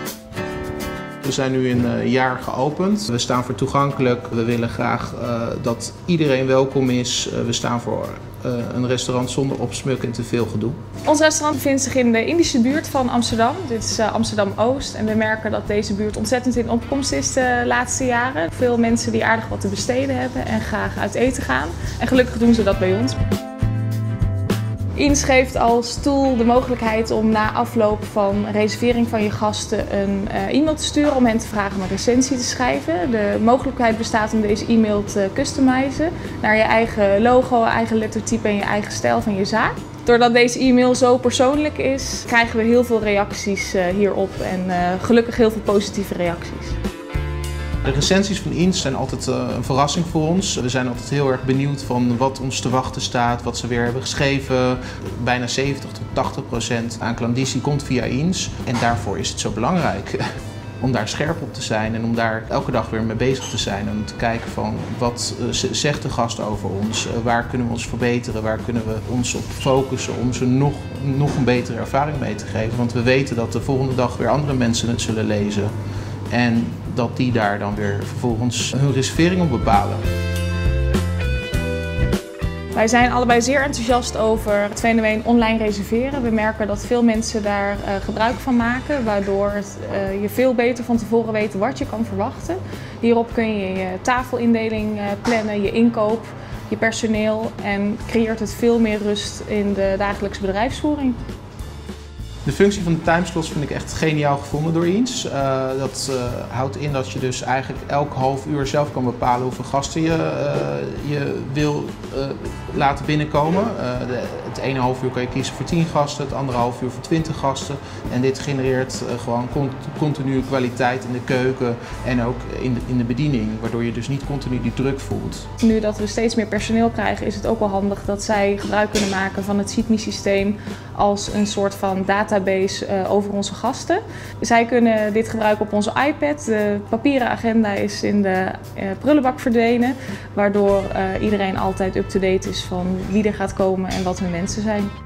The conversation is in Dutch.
We zijn nu een eh, jaar geopend. We staan voor toegankelijk. We willen graag eh, dat iedereen welkom is. Eh, we staan voor een restaurant zonder opsmuk en te veel gedoe. Ons restaurant bevindt zich in de Indische buurt van Amsterdam. Dit is eh, Amsterdam-Oost. En we merken dat deze buurt ontzettend in opkomst is de laatste jaren. Veel mensen die aardig wat te besteden hebben en graag uit eten gaan. En gelukkig doen ze dat bij ons. Ins geeft als tool de mogelijkheid om na afloop van reservering van je gasten een eh, e-mail te sturen om hen te vragen om een recensie te schrijven. De mogelijkheid bestaat om deze e-mail te customizen naar je eigen logo, eigen lettertype en je eigen stijl van je zaak. Doordat deze e-mail zo persoonlijk is, krijgen we heel veel reacties eh, hierop en eh, gelukkig heel veel positieve reacties. De recensies van Ins zijn altijd eh, een verrassing voor ons. We zijn altijd heel erg benieuwd van wat ons te wachten staat, wat ze weer hebben geschreven. Bijna 70 tot 80 procent aan klandizie komt via Ins. En daarvoor is het zo belangrijk om daar scherp op te zijn en om daar elke dag weer mee bezig te zijn. En om te kijken van wat eh, zegt de gast over ons, Eh, waar kunnen we ons verbeteren, waar kunnen we ons op focussen om ze nog, nog een betere ervaring mee te geven. Want we weten dat de volgende dag weer andere mensen het zullen lezen. En dat die daar dan weer vervolgens hun reservering op bepalen. Wij zijn allebei zeer enthousiast over het fenomeen online reserveren. We merken dat veel mensen daar eh, gebruik van maken, waardoor eh, je veel beter van tevoren weet wat je kan verwachten. Hierop kun je je tafelindeling eh, plannen, je inkoop, je personeel en creëert het veel meer rust in de dagelijkse bedrijfsvoering. De functie van de timeslots vind ik echt geniaal gevonden door Eens. Eh, dat eh, houdt in dat je dus eigenlijk elk half uur zelf kan bepalen hoeveel gasten je, eh, je wil laten binnenkomen. De, het ene half uur kan je kiezen voor 10 gasten, het andere half uur voor 20 gasten. En dit genereert gewoon cont- continue kwaliteit in de keuken en ook in de, in de bediening. Waardoor je dus niet continu die druk voelt. Nu dat we steeds meer personeel krijgen, is het ook wel handig dat zij gebruik kunnen maken van het SeatMe-systeem als een soort van database eh, over onze gasten. Zij kunnen dit gebruiken op onze iPad. De papieren agenda is in de eh, prullenbak verdwenen, waardoor eh, iedereen altijd up-to-date is van wie er gaat komen en wat hun wensen zijn.